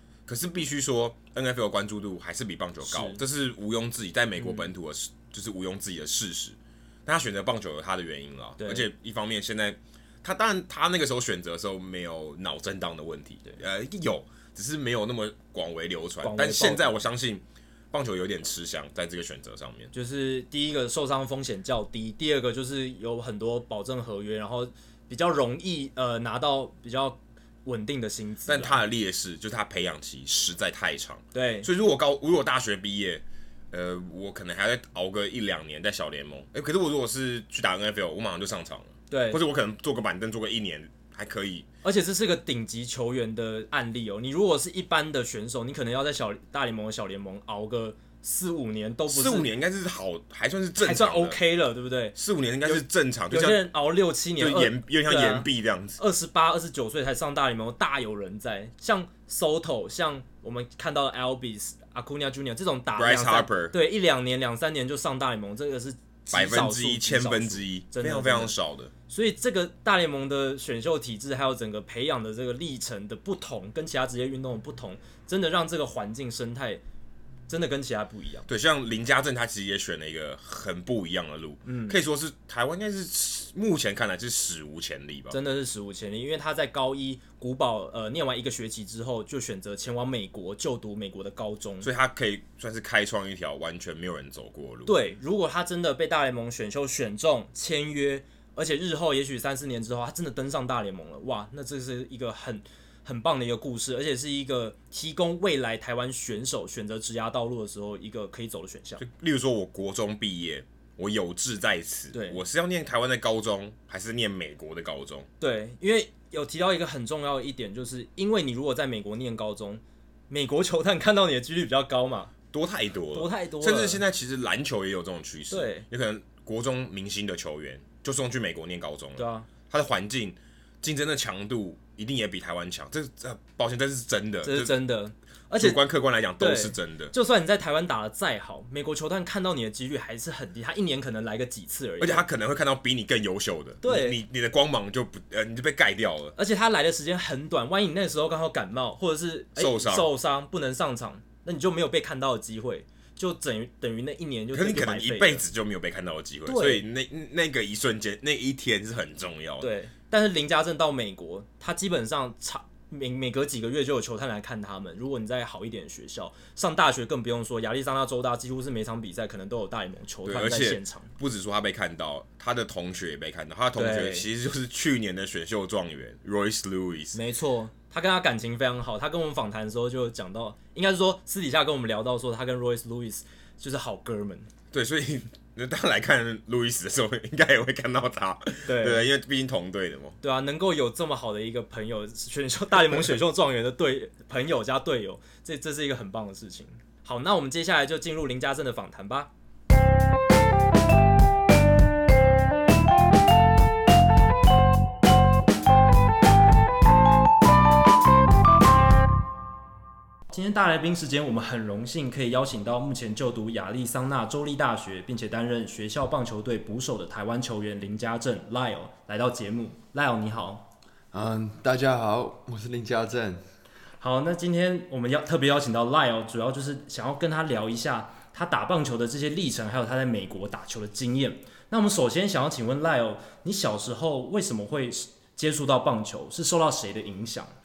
可是必须说 NFL 的关注度还是比棒球高是，这是毋庸置疑，在美国本土的事，就是毋庸置疑的事实。但他选择棒球有他的原因了，对而且一方面现在他当然他那个时候选择的时候没有脑震荡的问题，呃，有，只是没有那么广为流传广。为但现报在我相信棒球有点吃香，在这个选择上啊面，就是第一个受伤风险较低，第二个就是有很多保证合约，然后比较容易呃拿到比较稳定的薪资啊。但他的劣势就是他培养期实在太长，对所以如果高如果大学毕业，呃，我可能还要熬个一两年在小联盟，哎、可是我如果是去打 NFL，我马上就上场了，对或，者我可能坐个板凳坐个一年还可以，而且这是个顶级球员的案例哦。你如果是一般的选手，你可能要在小大联盟的小联盟熬个四五年都不是四五年应该是好，还算是正还常算的 OK 了，对不对？四五年应该是正常，就有像些人熬六七年，啊就岩有点像岩壁这样子。二十八、二十九岁才上大联盟，大有人在。像 Soto，像我们看到的 Albis、Acuna Junior 这种打 Bryce 两三 Harper 对一两年、两三年就上大联盟，这个是极百分少之数一、极千少分数之一，真非的常非常少的。所以这个大联盟的选秀体制，还有整个培养的这个历程的不同，跟其他职业运动的不同，真的让这个环境生态真的跟其他不一样。对，像林家正他其实也选了一个很不一样的路，嗯可以说是台湾应该是目前看来是史无前例吧。真的是史无前例，因为他在高一古堡呃念完一个学期之后，就选择前往美国就读美国的高中。所以他可以算是开创一条完全没有人走过的路。，对，如果他真的被大联盟选秀选中签约，而且日后也许三四年之后，他真的登上大联盟了，哇，那这是一个很很棒的一个故事，而且是一个提供未来台湾选手选择职涯道路的时候一个可以走的选项。例如说，我国中毕业，我有志在此，对我是要念台湾的高中，还是念美国的高中？对，因为有提到一个很重要的一点，就是因为你如果在美国念高中，美国球探看到你的几率比较高嘛，多太多了，多太多了甚至现在其实篮球也有这种趋势，对，有可能国中明星的球员就送去美国念高中了，对啊，它的环境竞争的强度一定也比台湾强，这这抱歉，这是真的，这是真的。而这且主观客观来讲都对是真的。就算你在台湾打的再好，美国球探看到你的几率还是很低，他一年可能来个几次而已。而且他可能会看到比你更优秀的，对你你你的光芒就不呃，你就被盖掉了。而且他来的时间很短，万一你那时候刚好感冒，或者是、哎受伤受伤不能上场，那你就没有被看到的机会，就等于等于那一年就可是你就可能白一费了辈子就没有被看到的机会，对所以那那个一瞬间，那一天是很重要的。对，但是林家正到美国，他基本上差每每隔几个月就有球探来看他们。如果你在好一点的学校，上大学更不用说，亚利桑那州大几乎是每场比赛可能都有大联盟球对，探而在且现场。不止说他被看到，他的同学也被看到，他的同学对其实就是去年的选秀状元 Royce Lewis。没错，他跟他感情非常好。他跟我们访谈的时候就讲到，应该是说私底下跟我们聊到说，他跟 Royce Lewis 就是好哥们。对，所以大家来看 Lewis 的时候，应该也会看到他。对对，因为毕竟同队的嘛。对啊，能够有这么好的一个朋友，选秀大联盟选秀状元的队朋友加队友，这这是一个很棒的事情。好，那我们接下来就进入林家正的访谈吧。今天大来宾时间，我们很荣幸可以邀请到目前就读亚利桑那州立大学，并且担任学校棒球队捕手的台湾球员林家正 Lyle 来到节目。Lyle 你好，嗯，大家好，我是林家正。好，那今天我们要特别邀请到 Lyle，主要就是想要跟他聊一下他打棒球的这些历程，还有他在美国打球的经验。那我们首先想要请问 Lyle，你小时候为什么会接触到棒球？是受到谁的影响？